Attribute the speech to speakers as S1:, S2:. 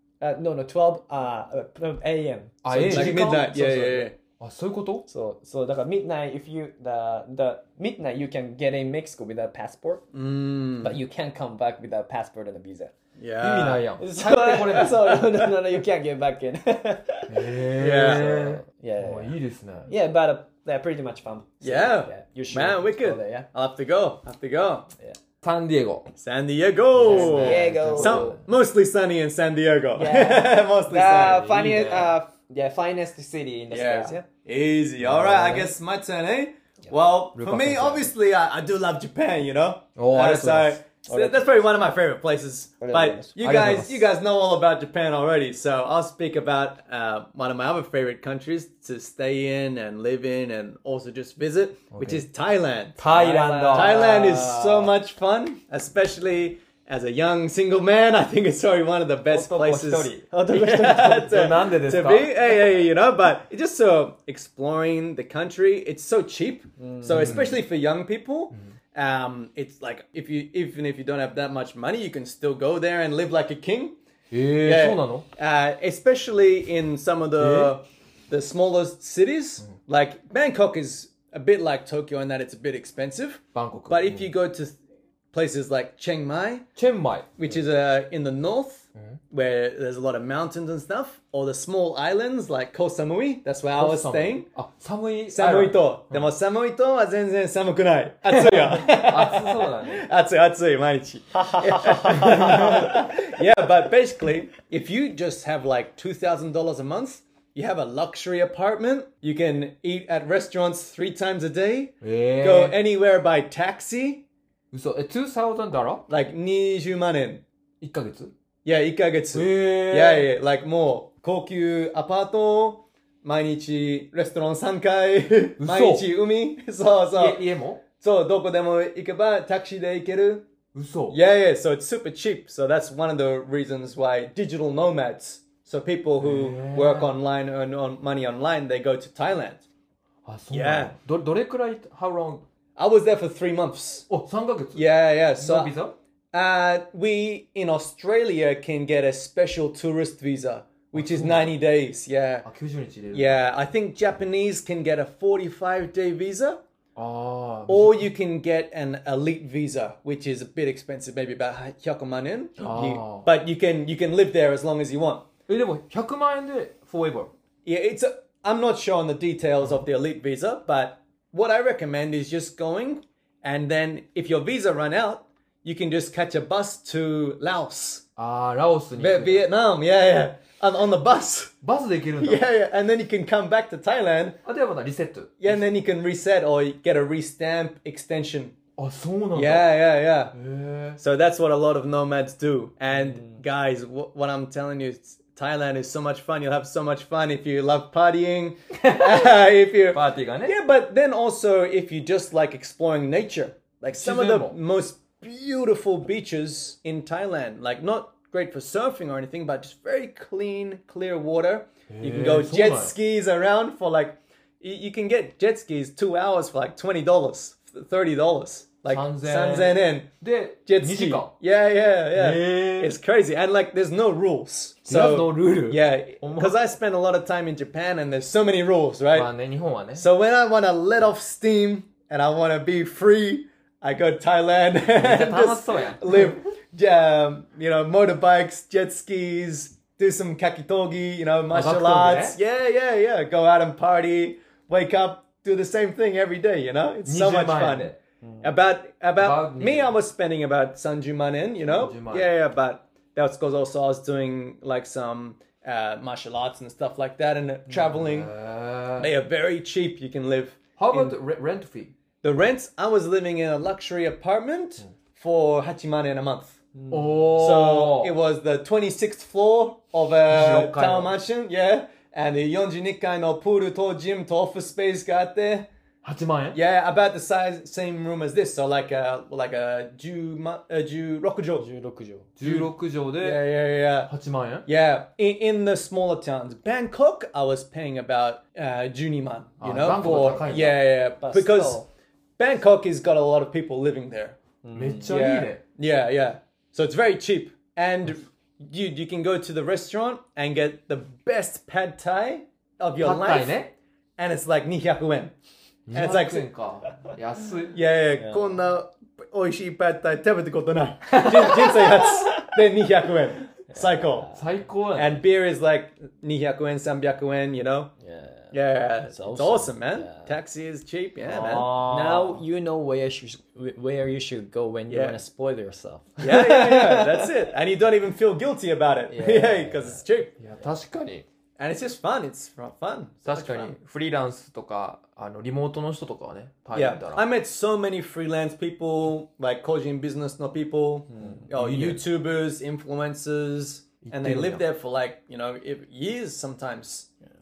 S1: Uh, no, no, 12 uh, uh, a.m.
S2: あ
S1: So
S2: ええ
S1: Did you
S3: Like midnight.
S1: come? So-
S3: Ah, Yeah,
S1: so-
S3: yeah, yeah.
S2: あそういうこと
S1: So so that midnight if you the the midnight you can get in Mexico without passport,
S3: Mm,
S1: but you can't come back without passport and a visa.
S2: 意味ない
S3: yeah.
S2: やん
S1: So, so no, no, no, you can't get back in.
S2: へ
S1: yeah,
S2: えもう
S1: yeah,
S2: いいですね
S1: yeah, but uh, they're pretty much fun. So,
S3: Yeah.
S1: you should
S3: Man,
S1: go
S3: wicked.
S1: There, yeah,
S3: I'll have to go. Have to go.
S2: サンディエゴ
S3: San Diego.
S1: San Diego.
S3: Some, mostly sunny in San Diego.
S1: Yeah.
S3: mostly
S1: the
S3: sunny.
S1: funniest,
S2: yeah.
S1: uh, yeah, finest city in the states. Yeah.
S3: Easy. All right, I guess my turn, eh? Well, for
S2: Rupa
S3: me,
S2: sensei.
S3: obviously, I, I do love Japan. You know,
S2: Oh,
S3: Uh,
S2: arigatou
S3: so,
S2: gozaimasu.
S3: so that's probably one of my favorite places. But
S1: Arigatou gozaimasu.
S3: you
S2: Arigatou
S3: guys,
S2: gozaimasu.
S3: you guys know all about Japan already, so I'll speak about uh, one of my other favorite countries to stay in and live in, and also just visit, which
S2: Okay.
S3: is Thailand.
S2: タイランド
S3: Thailand is so much fun, especially as a young single man. I think it's probably one of the best
S2: 男一
S3: places.
S2: 人
S3: Yeah, to,
S2: なんでですか
S3: to be, hey, hey, you know, but it's just so exploring the country. It's so cheap. So especially for young people, um, it's like if you even if you don't have that much money, you can still go there and live like a king.
S2: ええ
S3: Yeah.
S2: そうなの
S3: Uh, especially in some of the the smallest cities, like Bangkok is a bit like Tokyo in that it's a bit expensive.
S2: バンコク
S3: But if you go to th- places like Chiang Mai,
S2: チェンマイ
S3: which is uh, in the north, where there's a lot of mountains and stuff, or the small islands like Koh Samui, that's where I was staying.
S2: あ寒い
S3: 寒いと、でも寒いとは全然寒くない。暑いよ。
S2: 暑そうだね
S3: 暑い暑い毎日。yeah, but basically, if you just have like $2,000 a month, you have a luxury apartment, you can eat at restaurants three times a day,
S2: え
S3: go
S2: え
S3: anywhere by taxi,
S2: 嘘え2000ダラ
S3: like 20万円。
S2: 1ヶ月
S3: Yeah, 1ヶ月。
S2: ええ
S3: Yeah, yeah, like もう高級アパート、毎日レストラン3回、毎日海、そうそう
S2: 家。家も
S3: そう、どこでも行けばタクシーで行ける。
S2: 嘘
S3: Yeah, yeah, so it's super cheap. So that's one of the reasons why digital nomads, so people who work online, earn on money online, they go to Thailand.
S2: あそうなの
S3: Yeah.
S2: どどれくらい How long
S3: I was there for three months.
S2: お3ヶ月
S3: Yeah, yeah,
S2: の
S3: so
S2: ビザ
S3: Uh, we in Australia can get a special tourist visa, which is 90 days. Yeah.
S2: あ90日入れる
S3: Yeah, I think Japanese can get a 45 day visa,
S2: ああ
S3: or you can get an elite visa, which is a bit expensive, maybe about 100万円 You- But you can you can live there as long as you want.
S2: えでも100万円で Forever
S3: Yeah, it's a, I'm not sure on the details of the elite visa, but what I recommend is just going, and then if your visa run out, you can just catch a bus to Laos,
S2: ああラオスに
S3: Vi-
S2: 行く
S3: Vietnam. Yeah, yeah, on, on the bus.
S2: バスで行けるんだ
S3: Yeah, yeah, and then you can come back to Thailand.
S2: あではまだリセット
S3: Yeah, and then you can reset or you get a restamp extension.
S2: あそうなんだ
S3: Yeah, yeah, yeah.
S2: へえ
S3: So that's what a lot of nomads do. And guys, wh- what I'm telling you, it's- Thailand is so much fun. You'll have so much fun if you love partying. if you
S2: パーティーがね
S3: yeah, but then also if you just like exploring nature, like some of the
S2: Shizumo.
S3: most beautiful beaches in Thailand, like not great for surfing or anything, but just very clean, clear water. You can go
S2: Yeah, so
S3: jet
S2: nice.
S3: skis around for like, you, you can get jet skis two hours for like twenty dollars, thirty dollars, like
S2: 3000
S3: 3000 yen.
S2: で
S3: Jet
S2: 2
S3: ski.
S2: 時間
S3: Yeah, yeah, yeah.
S2: Yeah.
S3: It's crazy, and like there's no rules. So
S2: There's no Oh rule.
S3: Yeah,
S2: Almost.
S3: because I spent a lot of time in Japan, and there's so many rules, right?
S2: まあね日本はね
S3: So when I want to let off steam and I want to be free, I go to Thailand and just
S2: 楽しそうやん。
S3: live, um, you know, motorbikes, jet skis, do some kakitogi, you know, martial
S2: Kakitogi,
S3: arts. Yeah, yeah, yeah. Go out and party, wake up, do the same thing every day. You know, it's so much
S2: 20
S3: fun.
S2: 万円で
S3: About about
S2: About
S3: me, I
S2: 20.
S3: was spending about sanjuman in, you know.
S2: 30万
S3: Yeah, yeah, but that's because also I was doing like some uh, martial arts and stuff like that, and uh, traveling.
S2: へえ
S3: They are very cheap. You can live.
S2: How about the re- rent
S3: Hmm.
S2: fee?
S3: The rent, I was living in a luxury apartment for Hachiman in a month. So
S2: お
S3: it was the 26th floor Oh. of a
S2: 16階
S3: tower
S2: の
S3: mansion, yeah. And the 42階のプールとジムとオフィススペースがあって、
S2: 8万円
S3: yeah, about the size, same room as this. So like a, like a 10ま、uh, 16畳。
S1: 16畳。
S2: 16畳
S3: Yeah,
S2: で
S3: yeah, yeah.
S2: 8万円
S3: Yeah, in, in the smaller towns, Bangkok, I was paying about uh, 12万, you
S2: Ah,
S3: know,
S2: Bangkok
S3: for
S2: 高いんだ。
S3: yeah, yeah,
S1: But
S3: because
S1: still.
S3: Bangkok has got a lot of people living there.
S2: めっちゃいい
S3: Yeah,
S2: ね
S3: yeah, yeah. So it's very cheap, and you you can go to the restaurant and get the best pad thai of your
S2: パッタ
S3: life,
S2: イね
S3: and it's like 200 yen. And it's like
S2: 200円か安い
S3: yeah, yeah, こんな美味しいパッタイ食べたことない。人人生初で200円。最高。
S2: 最高やね
S3: And beer is like 200 yen, 300 yen, you know?
S1: Yeah.
S3: Yeah, it's,
S1: awesome.
S3: awesome. man.
S1: Yeah.
S3: Taxi is cheap, yeah,
S1: Now you know where you should where you should go when you
S3: Yeah.
S1: wanna spoil yourself.
S3: man. Yeah, yeah, yeah. That's it. And you don't even feel guilty about it.
S1: Yeah.
S3: Yeah, because it's cheap.
S2: いや確かに
S3: And it's just fun. It's fr- fun. So
S2: 確
S3: much
S2: か
S3: fun.
S2: にフリーランスとかあのリモートの人とかはねタイだ
S3: Yeah,
S2: た
S3: I
S2: ら
S3: met so many freelance people, like coaching business no people, oh,
S2: Yeah.
S3: YouTubers, influencers, and they
S2: Itinerary.
S3: live there for like, you know, if, years sometimes.